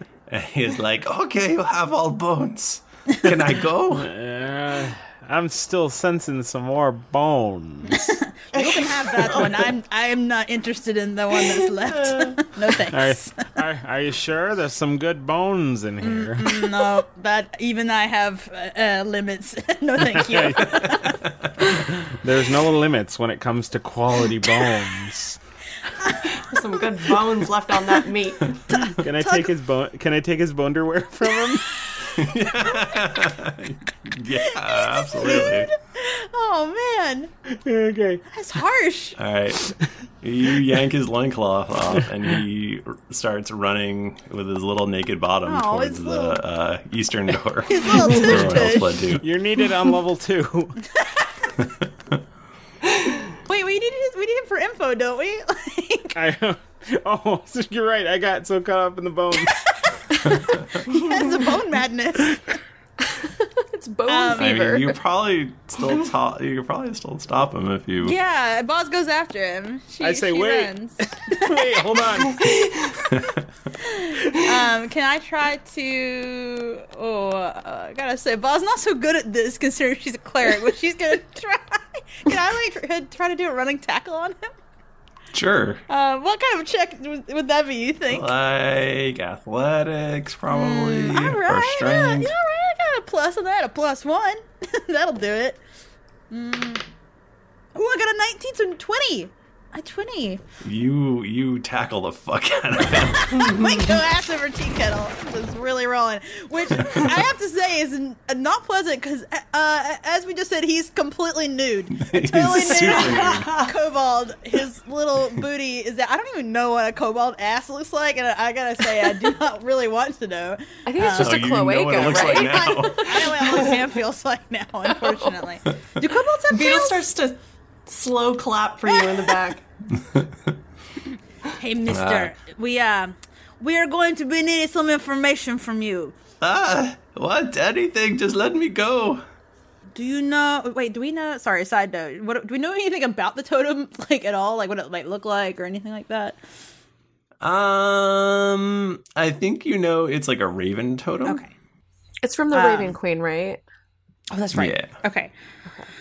and he's like, "Oh, "Okay, you have all bones. Can I go?" Uh, I'm still sensing some more bones. You can have that one. I'm I am not interested in the one that's left. no Are, thanks. are, are you sure? There's some good bones in here. Mm, No, that even I have uh, uh, limits. no, thank you. There's no limits when it comes to quality bones. Some good bones left on that meat. Can I take his bone? Can I take his bonderwear from him? Yeah, absolutely. Oh man, okay. that's harsh. All right. You yank his loincloth off, and he r- starts running with his little naked bottom Aw, towards his the Oh, little- uh, eastern door. Little tush Everyone else tush. fled too. You're needed on level two. Wait, we need his, we need him for info, don't we? Like, I, Oh, so you're right. I got so caught up in the bones. he has a bone madness. Um, it's bone I mean, you probably still ta- you could probably still stop him if you. yeah, Boz goes after him. She, I say, she "Wait." runs. Wait, hold on. um, can I try to? Oh, uh, I gotta say, Boz not so good at this considering she's a cleric, but she's gonna try. Can I like tr- try to do a running tackle on him? Sure. Uh, what kind of check would, would that be? You think? Like athletics, probably or Mm, Yeah, strength. yeah, right. I got a plus on that, a plus one. That'll do it. Mm. Oh, I got a 19, so 20. A 20. You you tackle the fuck out of him. we go ass over tea kettle. Just really rolling. Which I have to say is n- not pleasant because, uh, as we just said, he's completely nude. Totally He's nude. super nude. Kobold. His little booty is that. I don't even know what a kobold ass looks like, and I, I gotta say, I do not really want to know. Uh, I think it's just Oh, So Oh, a you know what it cloaca, looks like right? now. I know what Alex Ham feels like now, unfortunately. Do kobolds have Beetle tails? starts to slow clap for you in the back. Hey, mister, we uh, we are going to be needing some information from you. ah, what? Anything? Just let me go. Do you know? Wait, do we know? Sorry, side note. What do we know anything about the totem, like at all? Like what it might look like or anything like that? Um, I think you know it's like a raven totem. Okay. It's from the Um, Raven Queen, right? Oh, that's right. Yeah. Okay.